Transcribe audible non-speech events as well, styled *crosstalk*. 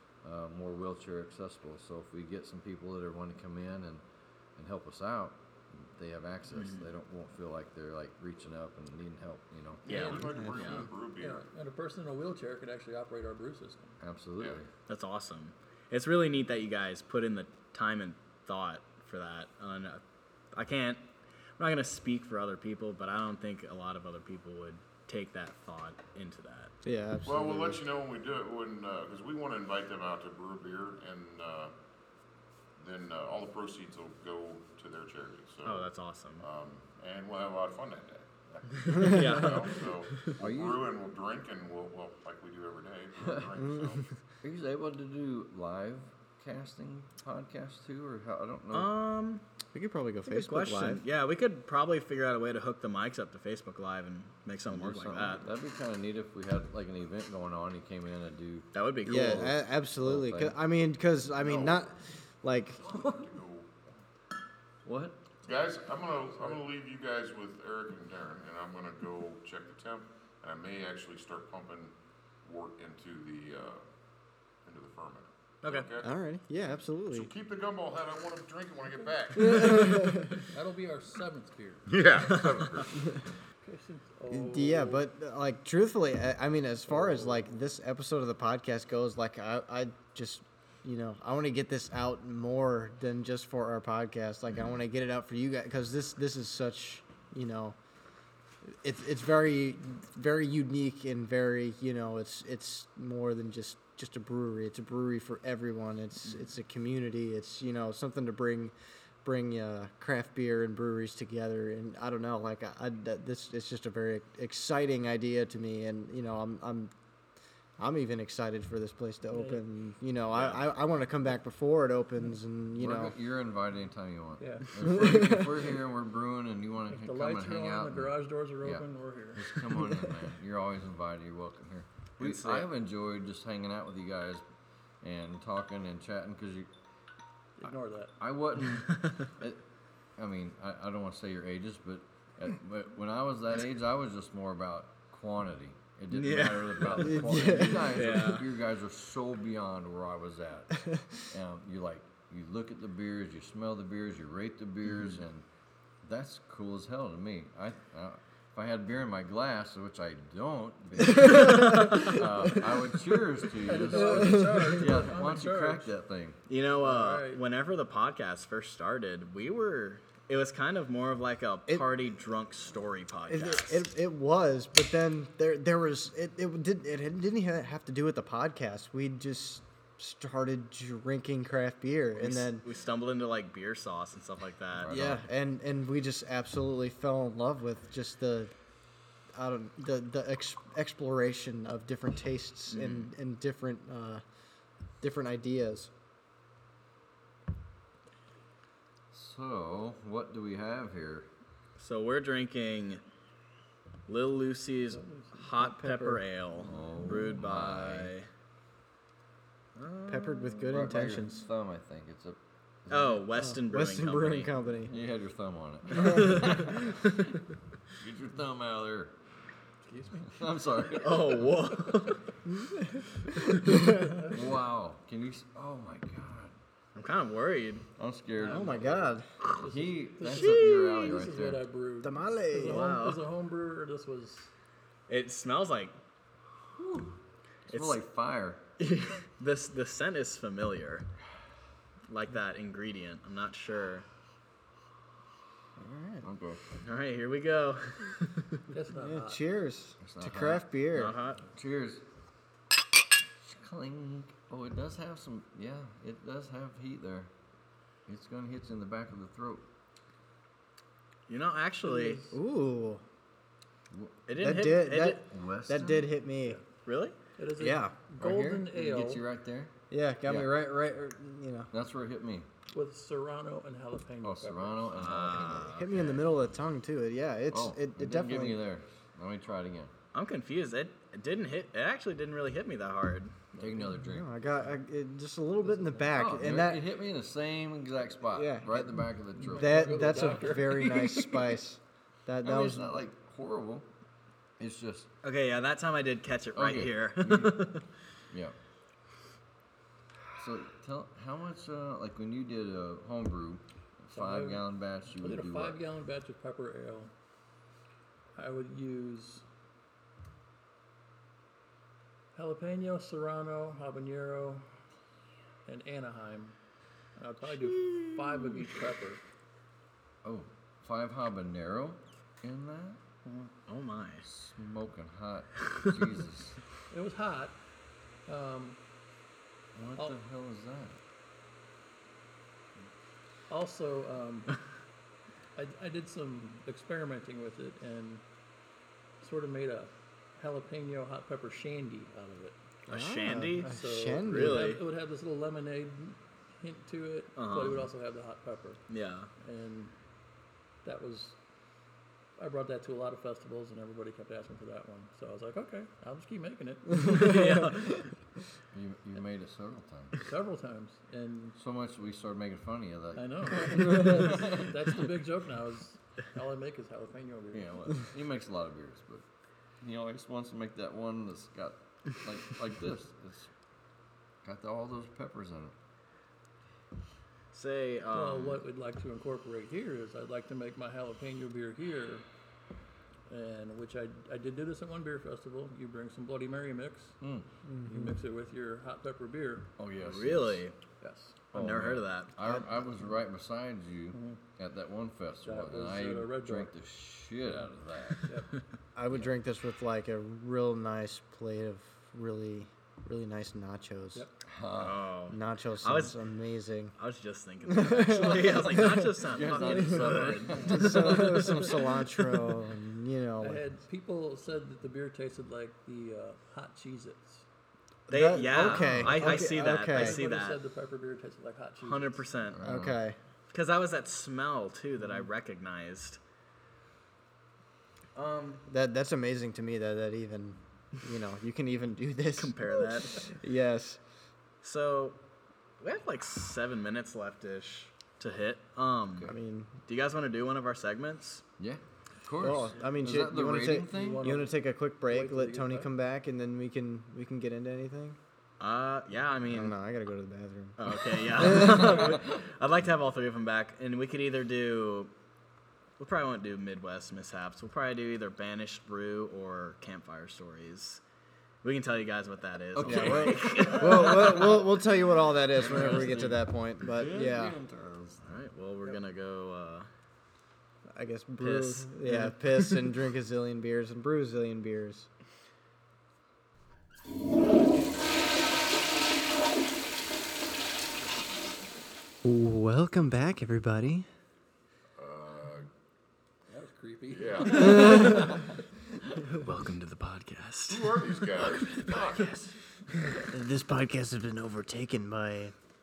uh, more wheelchair accessible. So if we get some people that are wanting to come in and, and help us out, they have access. They don't won't feel like they're like reaching up and needing help. You know. Yeah, we'd like to bring in a brew Yeah, beer. and a person in a wheelchair could actually operate our brew system. Absolutely. That's awesome. It's really neat that you guys put in the time and thought for that. And uh, I can't, I'm not going to speak for other people, but I don't think a lot of other people would take that thought into that. Yeah, absolutely. Well, we'll let you know when we do it, when, because we want to invite them out to brew a beer, and uh, then uh, all the proceeds will go to their charity. So, Oh, that's awesome. um, and we'll have a lot of fun that day. You yeah. know, so we'll you- brew and we'll drink and we'll, well like we do every day. We'll drink, so. Are you able to do live casting podcast too, or how, I don't know. Um, we could probably go good Facebook question. Live. Yeah, we could probably figure out a way to hook the mics up to Facebook Live and make something do work like something. that. That'd be kind of neat if we had like an event going on. and He came in and do. That would be cool. Yeah, *laughs* a- absolutely. 'Cause- thing. I mean, because I mean, No. not like What? Guys, I'm gonna I'm gonna leave you guys with Eric and Darren, and I'm gonna go check the temp, and I may actually start pumping wort into the uh, into the ferment. Okay. alrighty. Yeah, absolutely. So keep the gumball head. I want to drink it when I get back. That'll be our seventh beer. *laughs* yeah. Oh. Yeah, but uh, like truthfully, I, I mean, as far as like this episode of the podcast goes, like I, I just, you know, I want to get this out more than just for our podcast. Like I want to get it out for you guys because this, this is such, you know, it's it's very, very unique and very, you know, it's it's more than just just a brewery. It's a brewery for everyone. It's it's a community. It's you know something to bring bring uh, craft beer and breweries together. And I don't know, like I, I that- this it's just a very exciting idea to me. And you know, I'm I'm I'm even excited for this place to open. You know, I I, I want to come back before it opens, and you We're know. go- you're invited anytime you want. Yeah. If *laughs* we're, if we're here and we're brewing and you want to If the come lights and are hang on, out, the and garage doors are yeah. open, we're here. just come on in, man. You're always invited. You're welcome here. We, It's, uh, I have enjoyed just hanging out with you guys and talking and chatting because you Uh, Ignore that. *laughs* I wasn't. it, I mean, I, I don't want to say your ages, but, at, but when I was that age, I was just more about quantity. It didn't Yeah. matter *laughs* about the quantity. You, guys Yeah. are, you guys are so beyond where I was *laughs* at. um, you like you look at the beers, you smell the beers, you rate the beers, Mm-hmm. and that's cool as hell to me. I. I if I had beer in my glass, which I don't, *laughs* uh, I would cheers to you. Yeah, why don't you crack that thing? You know, uh, right. whenever the podcast first started, we were. It was kind of more of like a It- party drunk story It, podcast. it, it was, but then there there was it, it did it didn't even have to do with the podcast. We just started drinking craft beer, we, and s- then we stumbled into like beer sauce and stuff like that. Right. yeah, and and we just absolutely fell in love with just the I don't the the ex, exploration of different tastes and and different uh, different ideas. So, what do we have here? So we're drinking Little Lucy's Hot Pepper, Ale, Oh brewed by. Peppered with good Right by your intentions. thumb, I think it's a. Oh, Weston Brewing Weston Company. Brewing Company. You had your thumb on it. Get *laughs* your thumb out of there. Excuse me. *laughs* I'm sorry. Oh, *laughs* whoa! wow. Can you? s- Oh my God. I'm kind of worried. I'm scared. Oh my God, He. That's up your alley This right is what I there. brewed. As a, tamale. home, as a home brewer, this was It smells like It smells *laughs* like fire. this. The scent is familiar, like that ingredient. I'm not sure. Okay. All right, here we go. that's not Yeah, hot. cheers not to hot. craft beer. Not hot. Cheers. Clink. Oh, it does have some. Yeah, it does have heat there. It's gonna hit you in the back of the throat. You know, actually, Ooh. it didn't That hit. did it that, did- West. that did hit me. really? It is a- Yeah, Golden right here? Did it Ale. Get you right there. Yeah, got me Yeah. right, right. er, You know, That's where it hit me. with Serrano and jalapeno. Oh, pepper. Serrano and jalapeno. hit me in the middle of the tongue too. It- Yeah, uh, it's oh, it, it didn't get me definitely. there. Let me try it again. I'm confused. It, it didn't hit. It actually didn't really hit me that hard. Take another drink. No, I got I, it just a little bit in the back, Oh, and there- that it hit me in the same exact spot. Yeah. Right in the back of the throat. that that's a doctor. very nice spice. That I that mean, was it's not like horrible. It's just Okay, yeah, that time I did catch it right Okay. here. Oh yeah. So tell how much uh, like when you did a homebrew, a five gallon batch, you I would did a do five what? gallon batch of pepper ale. I would use jalapeno, serrano, habanero, and Anaheim. And I'd probably do five of each pepper. Oh, five habanero in that? oh my. Smoking hot. Jesus. It was hot. Um, What Oh. the hell is that? also, um, *laughs* I, I did some experimenting with it and sort of made a jalapeno hot pepper shandy out of it. A *laughs* shandy? a So, shandy. It would Really? have- It would have this little lemonade hint to it, but it would also have the hot pepper. Yeah. *laughs* And that was, I brought that to a lot of festivals, and everybody kept asking for that one. So I was like, okay, I'll just keep making it You, you made it several times. several times. And So much we started making fun of you. Like, I know that's, that's the big joke now is all I make is jalapeno beer. Yeah, well, he makes a lot of beers, but he always wants to make that one that's got like like this. It's got the, all those peppers in it. Say, um, Well, what we'd like to incorporate here is I'd like to make my jalapeno beer here, and which I, I did do this at one beer festival. You bring some Bloody Mary mix, Mm. you mix it with your hot pepper beer. Oh yes. really? Yes. I've Oh, never heard of man. that. I, I was right beside you at that one festival, That and was I at a Red drank Rock. the shit out of that. I would drink this with like a real nice plate of really really nice nachos. Yep. Oh. Nachos I was- sounds amazing. *laughs* I was just thinking that, actually. I was like, nachos sound *laughs* You guys not fucking *laughs* excited? good. so, some cilantro, and, you know, I like- had people said that the beer tasted like the uh, hot Cheez Its. They, That- yeah, okay, I, I okay, see that. I okay. see that. said the pepper beer tasted like hot Cheez Its. 100%. okay. Because that was that smell, too, that I recognized. That that's amazing to me that that even, you know, you can even do this. Compare that. *laughs* Yes. So, we have like seven minutes left ish to hit. Um, I mean, Do you guys want to do one of our segments? yeah, of course. well, Oh, I mean, is you, that the you want to rating take thing? you Wanna want to take a quick break, till he let gets Tony back? come back, and then we can we can get into anything. Uh, yeah, I I don't mean, know. I gotta go to the *laughs* bathroom. oh, okay, yeah. *laughs* I'd like to have all three of them back, and we could either do. We probably won't do Midwest mishaps. We'll probably do either Banished Brew or Campfire Stories. We can tell you guys what that is. on the Yeah, way. we'll, we'll, we'll, we'll, we'll tell you what all that is whenever we get to that point. But yeah, All right. Well, we're gonna go. Uh, I guess brew, Piss. yeah, piss *laughs* and drink a zillion beers and brew a zillion beers. Welcome back, everybody. That was creepy. Yeah. Welcome to the podcast. Who are these guys? Fuck. This podcast has been overtaken by